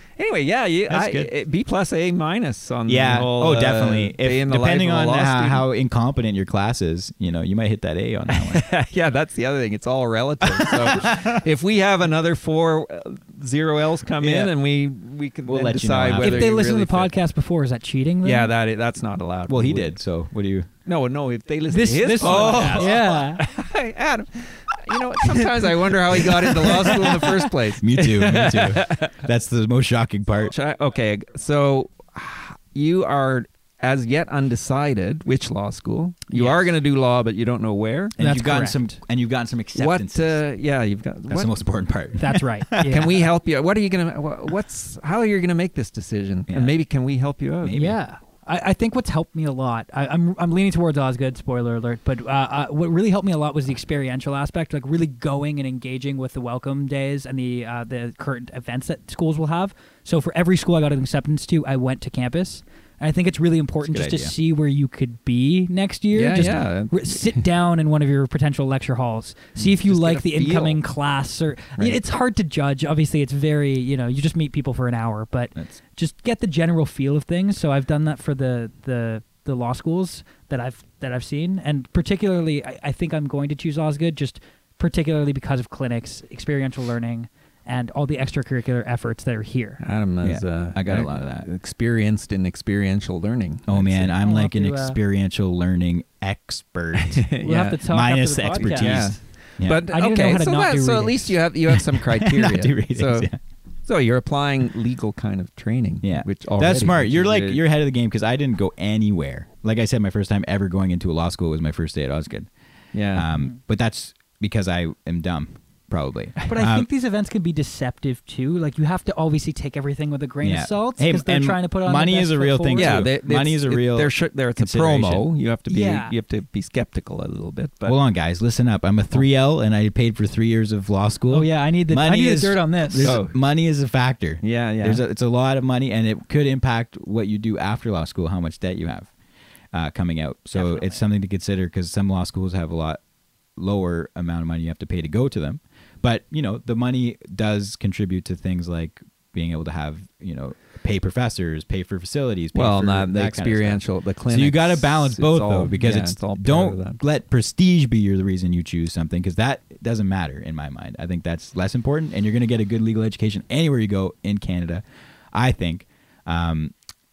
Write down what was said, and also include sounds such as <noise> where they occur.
anyway, yeah, you, That's I, good. it- B plus A minus on yeah. the whole. oh, uh, definitely. day in if the life depending of a on law how, student. how incompetent your class is, you know, you might hit that A on that <laughs> one. yeah, that's the other thing. It's all relative. <laughs> So if we have another four uh, zero L's come Yeah. in, and we we can We'll then let you know decide after. whether If they you listen really to the fit. podcast before, is that cheating? Then? Yeah, that i- that's not allowed. well, he We- did. So what do you? No, no. If they listen This to his this podcast, one. <laughs> Yeah. <laughs> Hey, Adam. You <laughs> know, what? sometimes I wonder how he got into law school in the first place. Me too. Me too. That's the most shocking part. <laughs> Should I- okay, so you are as yet undecided which law school. You are going to do law, but you don't know where. And That's you've gotten some. correct. And you've gotten some acceptance. What? Uh, yeah, you've got. That's what- the most important part. That's right. <laughs> Can we help you? What are you going to? What's how are you going to make this decision? Yeah. And maybe can we help you out? Yeah. I, I think what's helped me a lot. I, I'm I'm leaning towards Osgood. Spoiler alert! But uh, uh, what really helped me a lot was the experiential aspect, like really going and engaging with the welcome days and the uh, the current events that schools will have. So for every school I got an acceptance to, I went to campus. And I think it's really important That's a just good to idea. see where you could be next year. Yeah, just yeah. re- <laughs> sit down in one of your potential lecture halls. See if you Just get like a the feel. incoming class. Or I mean, Right. it's hard to judge. Obviously, it's very you know you just meet people for an hour, but That's- just get the general feel of things. So I've done that for the the the law schools that I've that I've seen, and particularly I, I think I'm going to choose Osgood just particularly because of clinics, experiential learning, and all the extracurricular efforts that are here. Adam is. Yeah, Uh, I got a lot of that. Experienced in experiential learning. Oh man, I'm I'll like an have to, uh, experiential learning <laughs> expert. We'll Yeah. have to talk Minus after the podcast. expertise. Yeah. Yeah. But I need to know okay, how to so, not that, do so at readings. least you have you have some <laughs> criteria. Not do readings, so, yeah. so you're applying legal kind of training. Yeah, which that's already- smart. which You're is like really- you're ahead of the game because I didn't go anywhere. Like I said, my first time ever going into a law school was my first day at Osgood. Yeah. um, but that's because I am dumb. probably. <laughs> But I think these events can be deceptive too. Like you have to obviously take everything with a grain Yeah. of salt Hey, because they're and trying to put on. money the is a best real foot thing, forward. too. yeah, they, they, Money is a it- real They're, sh- they're it's a promo. consideration. You have to be Yeah. you have to be skeptical a little bit. But Hold on, guys, listen up. I'm a 3L, and I paid for three years of law school. Oh yeah, I need the I Money need is- the dirt on this. There's- Oh. Money is a factor. Yeah, yeah. There's a, it's a lot of money, and it could impact what you do after law school, how much debt you have uh, coming out. So it's something to consider because some law schools have a lot lower amount of money you have to pay to go to them. But you know, the money does contribute to things like being able to have you know pay professors, pay for facilities. Pay well, for not the that kind of stuff. experiential, the So clinic. you got to balance both though, because it's, all part of that. don't let prestige be your the reason you choose something because that doesn't matter in my mind. I think that's less important, and you're going to get a good legal education anywhere you go in Canada, I think. Um,